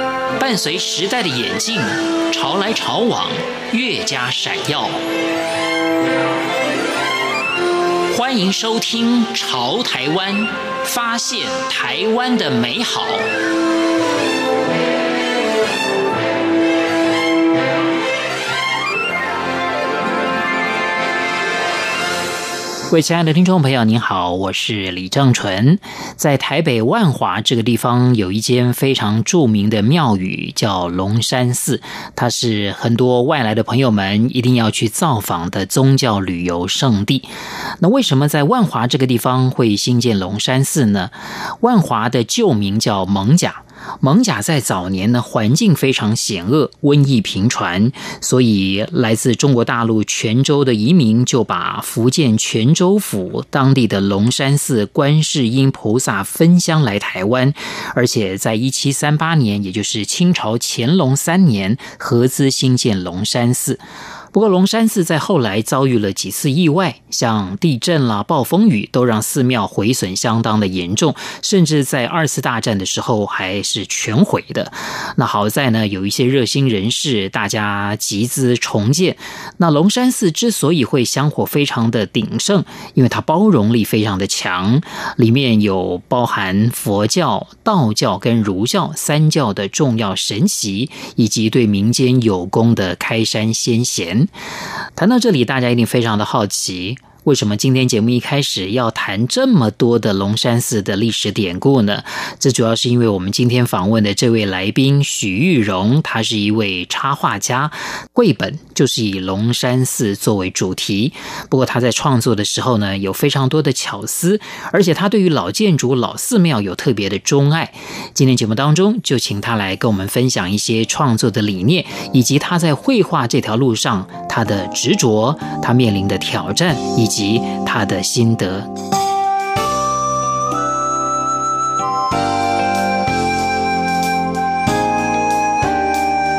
伴随时代的演进，潮来潮往，越加闪耀。欢迎收听《潮台湾》，发现台湾的美好。各位亲爱的听众朋友，您好，我是李正淳。在台北万华这个地方，有一间非常著名的庙宇，叫龙山寺，它是很多外来的朋友们一定要去造访的宗教旅游胜地。那为什么在万华这个地方会兴建龙山寺呢？万华的旧名叫蒙甲。蒙甲在早年呢，环境非常险恶，瘟疫频传，所以来自中国大陆泉州的移民就把福建泉州府当地的龙山寺观世音菩萨分香来台湾，而且在一七三八年，也就是清朝乾隆三年，合资兴建龙山寺。不过，龙山寺在后来遭遇了几次意外，像地震啦、暴风雨，都让寺庙毁损相当的严重，甚至在二次大战的时候还是全毁的。那好在呢，有一些热心人士，大家集资重建。那龙山寺之所以会香火非常的鼎盛，因为它包容力非常的强，里面有包含佛教、道教跟儒教三教的重要神奇，以及对民间有功的开山先贤。谈到这里，大家一定非常的好奇，为什么今天节目一开始要谈这么多的龙山寺的历史典故呢？这主要是因为我们今天访问的这位来宾许玉荣，他是一位插画家，绘本就是以龙山寺作为主题。不过他在创作的时候呢，有非常多的巧思，而且他对于老建筑、老寺庙有特别的钟爱。今天节目当中，就请他来跟我们分享一些创作的理念，以及他在绘画这条路上他的执着、他面临的挑战，以及他的心得。